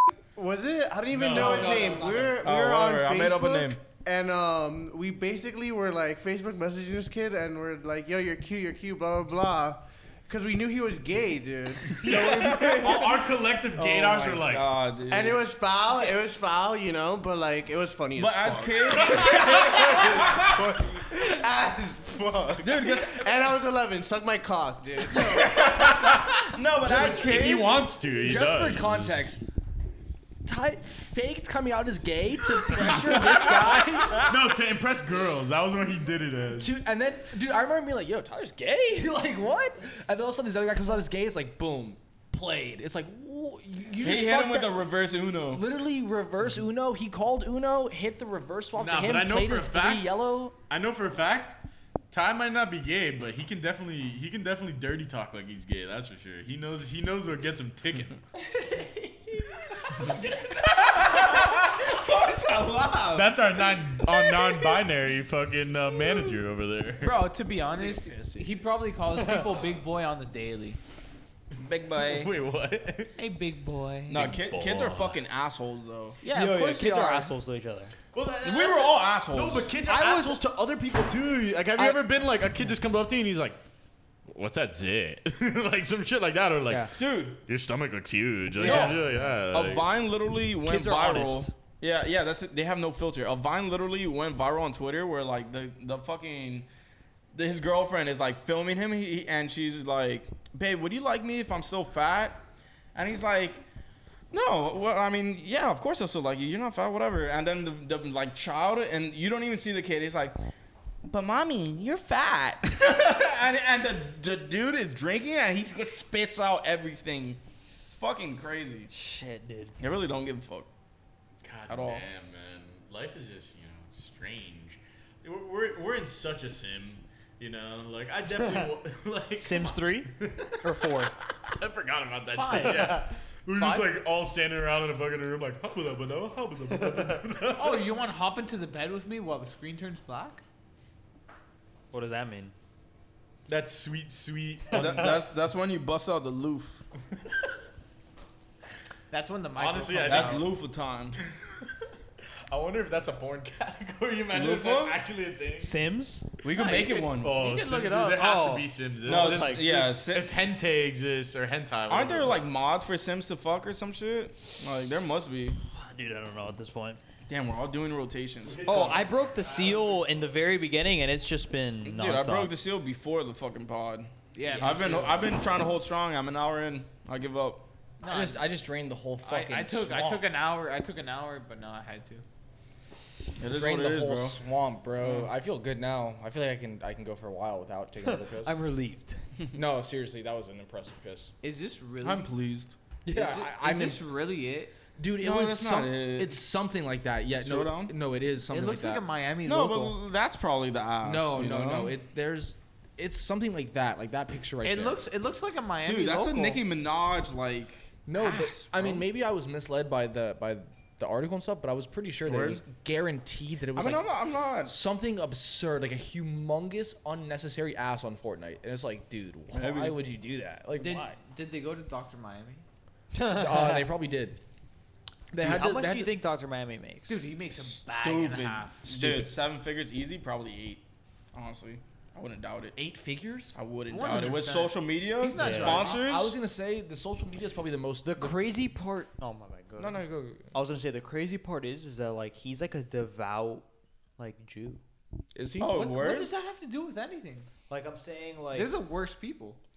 Was it? I don't even No, know his no, no, name. it's not we were, Oh, we were on whatever, Facebook, I made up a name. and um, we basically were like Facebook messaging this kid, and we're like, "Yo, you're cute, you're cute," blah blah blah, because we knew he was gay, dude. All our collective gaydars Oh are my like, God, dude. and it was foul. It was foul, you know. But like, it was funny. But as as fuck. kids, as fuck, dude, 'cause- And I was 11. Suck my cock, dude. No, but I Just if he wants to. He Just does. for context, Ty faked coming out as gay to pressure this guy. No, to impress girls. That was what he did it as. To, and then, dude, I remember being like, "Yo, Tyler's gay." like, what? And then all of a sudden, this other guy comes out as gay. It's like, boom, played. It's like, whoa, you He just hit him fucked with the up. reverse Uno. literally reverse Uno. He called Uno, hit the reverse swap Nah, to him, but I know played for his a three fact- yellow. I know for a fact, Ty might not be gay, but he can definitely he can definitely dirty talk like he's gay. That's for sure. He knows he knows what gets him ticking. That's our non our non-binary fucking uh, manager over there. Bro, to be honest, he probably calls people big boy on the daily. Big boy. Wait, what? Hey, big boy. No, kid, kids are boy. fucking assholes though. Yeah, Yo, yeah, of course kids kids are are. assholes to each other. Well, that, We were all assholes. no, but kids are I was- assholes to other people too. Like, have you I- ever been like a kid just comes up to you and he's like, "What's that zit?" like some shit like that, or like, Yeah. dude, "Your stomach looks huge." Like, Yeah. some shit like that, a like- vine literally went Kids are viral. honest. Yeah, yeah, that's it. They have no filter. A vine literally went viral on Twitter where like the the fucking the, his girlfriend is like filming him he, and she's like, "Babe, would you like me if I'm still fat?" And he's like, "No, well, I mean, yeah, of course I still like you. You're not fat, whatever." And then the, the like child and you don't even see the kid. He's like. But mommy, you're fat, and, and the, the dude is drinking and he just spits out everything. It's fucking crazy. Shit, dude. I really don't give a fuck. God at all. damn, man. Life is just, you know, strange. We're, we're, we're in such a sim, you know? Like, I definitely. wa- like, Sims 3 or 4. I forgot about that shit. Yeah. We were just like all standing around in a fucking room, like, hubba da ba da, hubba da ba da ba da. Oh, you want to hop into the bed with me while the screen turns black? What does that mean? That's sweet, sweet. That- that's that's when you bust out the loof. That's when the mic. Honestly, I That's Yeah. loofah time. I wonder if that's a porn category. Imagine if Lufa? that's actually a thing. Sims? We could make it one. Oh, look Sims, it up. there has Oh. to be Sims. No, There's- this, like- yeah. there's- Sim- if hentai exists or hentai, aren't whatever. there like mods for Sims to fuck or some shit? Like there must be. Ah, Dude, I don't know at this point. Damn, we're all doing rotations. Oh, I broke the seal in the very beginning, and it's just been dude, nonstop. I broke the seal before the fucking pod. Yeah, I've been I've been trying to hold strong. I'm an hour in. I give up. No, I just, I just drained the whole I, fucking. I took I swamp. took an hour. I took an hour, but no, I had to. It is what drained it the is, whole bro. swamp, bro. I feel good now. I feel like I can I can go for a while without taking another piss. relieved. no, seriously, that was an impressive piss. Is this really? I'm pleased. Is, it- I, is am this really it? dude. It No, was that's some, not it. It's something like that. Yeah, no, Showdown? no, it is something. it looks like, like, a that. Miami No, local. but that's probably the ass. No, you no, know? no. It's there's. It's something like that, like that picture right it there. looks it looks like a Miami dude. That's local. a Nicki Minaj like. No, but ass, I bro. mean, maybe I was misled by the by the article and stuff, but I was pretty sure that Where it was is- guaranteed that it I was mean, like I'm not. I'm not. something absurd, like a humongous unnecessary ass on Fortnite, and it's like, dude, why Maybe. would you do that? Like, Did why? did they go to Doctor Miami? uh, they probably did. They had how to, much they had do you think Dr. Miami makes? Dude, he makes a bag and a Stupid. half. Dude, seven figures easy, probably eight. Honestly, I wouldn't doubt it. to- eight figures? I wouldn't doubt it. With 100%. social media, He's not sponsors. I was gonna say the social media is probably the most. the crazy part. Oh my god. no, no, go. go. I was gonna say the crazy part is, is that like he's like a devout, like Jew. Is he? Oh, what- word? What does that have to do with anything? Like I'm saying, like They're the worst people.